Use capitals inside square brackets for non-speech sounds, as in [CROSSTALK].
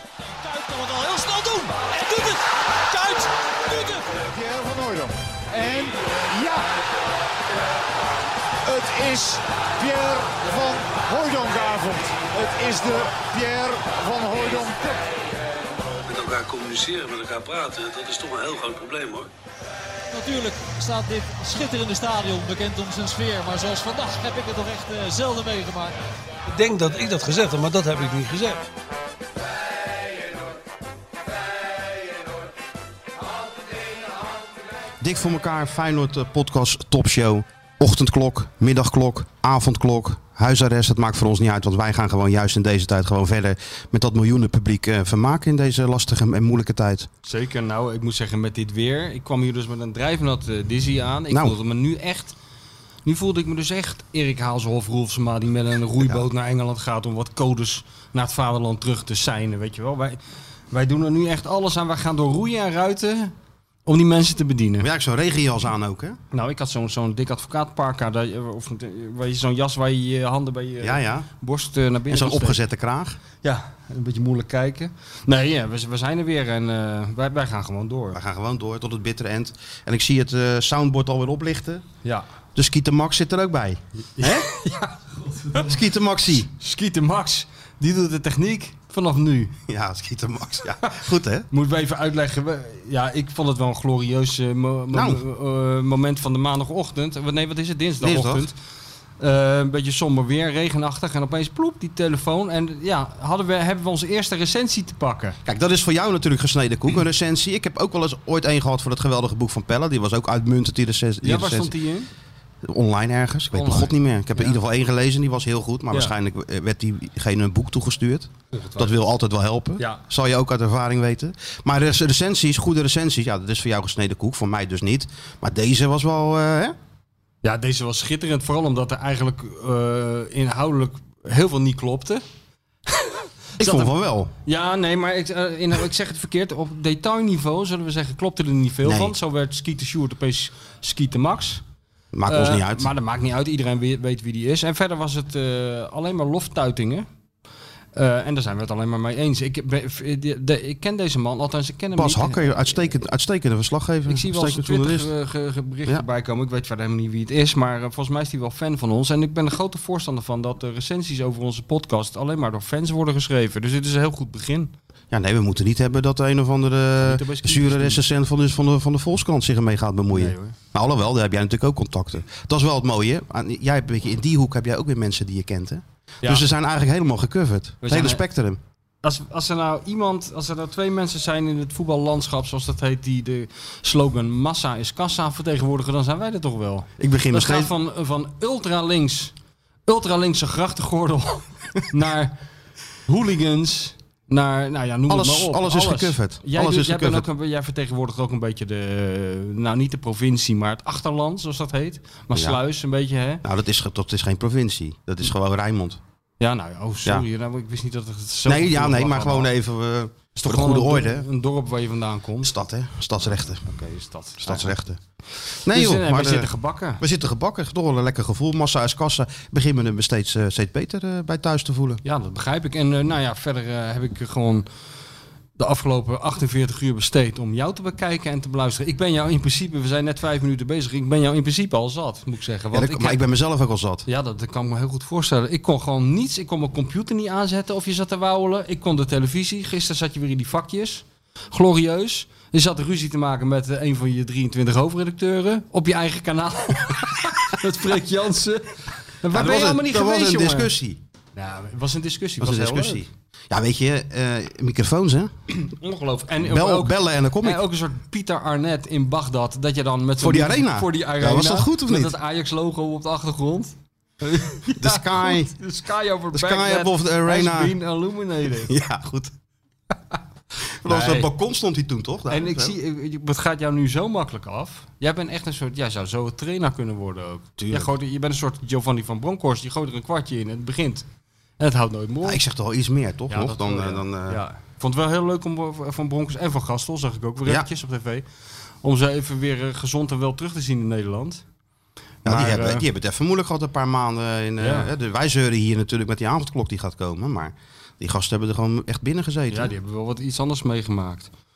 Kuit kan het al heel snel doen. En doet het. Kuit doet het. Pierre van Hooydonk. En ja, het is Pierre van Hooijdonkavond. Het is de Pierre van Hooijdonk Cup. Met elkaar communiceren, met elkaar praten, dat is toch een heel groot probleem hoor. Natuurlijk staat dit schitterende stadion bekend om zijn sfeer. Maar zoals vandaag heb ik het nog echt eh, zelden meegemaakt. Ik denk dat ik dat gezegd heb, maar dat heb ik niet gezegd. Dik voor elkaar, Feyenoord eh, podcast, topshow. Ochtendklok, middagklok, avondklok, huisarrest. Het maakt voor ons niet uit, want wij gaan gewoon juist in deze tijd gewoon verder met dat miljoenen publiek eh, vermaken in deze lastige en moeilijke tijd. Zeker, nou, ik moet zeggen, met dit weer. Ik kwam hier dus met een drijfnat eh, dizzy aan. Ik Nou. voelde me nu echt... Nu voelde ik me dus echt Erik Haalshoff Roelfsma... die met een roeiboot naar Engeland gaat om wat codes naar het vaderland terug te seinen, weet je wel. Wij, wij doen er nu echt alles aan. Wij gaan door roeien en ruiten om die mensen te bedienen. Maar ja, ik zo'n regenjas aan ook, hè? Nou, ik had zo'n zo'n dik advocaatparka. daar je- Of eh, waar je zo'n jas waar je je handen bij je Ja, ja. borst eh, naar En binnen zo'n kan steken. opgezette kraag. Ja, een beetje moeilijk kijken. Nee, ja, we, we zijn er weer en eh, wij, wij gaan gewoon We door. gaan gewoon door tot het bittere end. En ik zie het eh, soundboard alweer oplichten. Ja. Dus Kieter Max zit er ook bij. Hè? Skieter Maxie. Schieten Max, die doet de techniek vanaf nu. Ja, Skieter Max. Ja. Goed, hè? Moeten we even uitleggen. we- Ja, ik vond het wel een glorieus eh, mo- mo- Nou. eh, moment van de maandagochtend. Wat- Nee, wat is het? Dinsdagochtend. Eh, een beetje somber weer, regenachtig. En opeens ploep, die telefoon. En ja, hadden we, hebben we onze eerste recensie te pakken. Kijk, dat is voor jou natuurlijk gesneden Mm. koek, een recensie. Ik heb ook wel eens ooit één gehad voor het geweldige boek van Pella. Die was ook uitmuntend, die recensie. die Ja, waar stond recensie. die in? Online ergens. Ik weet mijn Online. god niet meer. Ik heb er Ja. in ieder geval één gelezen, die was heel goed. Maar Ja. waarschijnlijk eh, werd diegene een boek toegestuurd. Dat wil altijd wel helpen. Ja. Zal je ook uit ervaring weten. Maar rec- recensies, goede recensies, ja, dat is voor jou gesneden koek. Voor mij dus niet. Maar deze was wel... eh, hè? Ja, deze was schitterend. Vooral omdat er eigenlijk eh, inhoudelijk heel veel niet klopte. [LAUGHS] Ik Zat vond er- van wel. Ja, nee, maar ik, eh, in, ik zeg het verkeerd. Op detailniveau, zullen we zeggen, klopte er niet veel Nee. van. Zo werd Skieten Sjoerd opeens Skieten Max. Maakt ons Eh, niet uit. Maar dat maakt niet uit. Iedereen weet, weet wie die is. En verder was het eh, alleen maar loftuitingen. Eh, en daar zijn we het alleen maar mee eens. Ik, ben- de- de- ik ken deze man, althans ik ken hem Pas niet. Hakker, uitstekend, uitstekende verslaggever. Ik zie wel eens op uitstekend Twitter journalist. ge- ge- ge- berichten Ja. bij komen. Ik weet verder helemaal niet wie het is. Maar eh, volgens mij is hij wel fan van ons. En ik ben een grote voorstander van dat de recensies over onze podcast alleen maar door fans worden geschreven. Dus dit is een heel goed begin. Ja, nee, we moeten niet hebben dat de een of andere Niet erbij skiën zure doen. recensent van de, van, de, van de Volkskrant zich ermee gaat bemoeien. Nee, hoor. nou, alhoewel, daar heb jij natuurlijk ook contacten. Dat is wel het mooie. hè? Aan- Jij hebt, weet je, in die hoek heb jij ook weer mensen die je kent, hè? Ja. Dus ze zijn eigenlijk helemaal gecoverd. het zijn- hele spectrum. Als, als er nou iemand, als er nou twee mensen zijn in het voetballandschap, zoals dat heet, die de slogan massa is kassa vertegenwoordigen, dan zijn wij dat toch wel. Ik begin nog Dat gaat steeds... van, van ultralinks, ultralinkse grachtengordel, [LAUGHS] naar hooligans, naar, nou ja, noem Alles- het maar op. alles is gecoverd. Jij, Alles doet- is jij, bent gecoverd. ook een- jij vertegenwoordigt ook een beetje de, eh, nou niet de provincie, maar het achterland, zoals dat heet. Maar Ja. Sluis een beetje, hè? Nou, dat is, ge- dat is geen provincie. Dat is gewoon Rijnmond. Ja, nou, ja, oh sorry, nou, ik wist niet dat het zo... nee, ja, nee, maar allemaal. gewoon even... eh, is voor de goede gewoon een orde. dorp- Een dorp waar je vandaan komt. Stad, hè? Stadsrechten. Oké, stad. Stadsrechten. Nee, Nee, joh. maar maar Dus eh, we de- zitten gebakken. We zitten gebakken, toch wel een lekker gevoel. Massa is kassa. Ik Begin me er steeds, eh, steeds beter eh, bij thuis te voelen. Ja, dat begrijp ik. En eh, nou ja, verder eh, heb ik gewoon de afgelopen 48 uur besteed om jou te bekijken en te beluisteren. Ik ben jou in principe, we zijn net vijf minuten bezig, ik ben jou in principe al zat, moet ik Ja, zeggen. Want dat- ik maar heb- ik ben mezelf ook al zat. ja, dat, dat kan ik me heel goed voorstellen. Ik kon gewoon niets, ik kon mijn computer niet aanzetten of je zat te wauwelen. Ik kon de televisie, gisteren zat je weer in die vakjes. Glorieus. Je zat ruzie te maken met eh, een van je 23 hoofdredacteuren op je eigen kanaal. [LAUGHS] met Freek Jansen. En Ja, Waar ben dat je was allemaal een- niet dat geweest, was een jongen? discussie. Nou, het was een discussie. Dat was een heel discussie. Ja, weet je, eh, microfoons [LAUGHS] hè. leuk. Ongelooflijk. En Bel, ook, bellen en dan kom en ik. ook een soort Pieter Arnett in Bagdad. Dat je dan met Voor die zo'n- arena. Voor die Ja, arena. was dat goed of Met niet? dat Ajax-logo op de achtergrond. The [LAUGHS] sky. goed. The sky over The sky Baghdad above the arena. has been [LAUGHS] illuminated. [LAUGHS] Ja, [LAUGHS] goed. Vanaf Nee. dat balkon stond hij toen, toch? Daar, En ik zo. zie, ik- ik- het gaat jou nu zo makkelijk af. Jij bent echt een soort, jij zou zo een trainer kunnen worden ook. Tuurlijk. Jij gooit er- je bent een soort Giovanni van Bronckhorst. Je gooit er een kwartje in en het begint. En het houdt nooit meer Ja, op. ik zeg toch wel iets meer, toch? Ja, nog? dat Dan, wel, eh, ja. dan, eh, Ja. Ik vond het wel heel leuk om eh, van Bronkers en van Gastel, zag ik ook weer Ja. eventjes op tv, om ze even weer eh, gezond en wel terug te zien in Nederland. Ja, die, Maar, hebben, eh, die hebben het even moeilijk gehad een paar maanden. In, eh, Ja. hè, de- wij zeuren hier natuurlijk met die avondklok die gaat komen. Maar die gasten hebben er gewoon echt binnen gezeten. Ja, die hebben wel wat iets anders meegemaakt.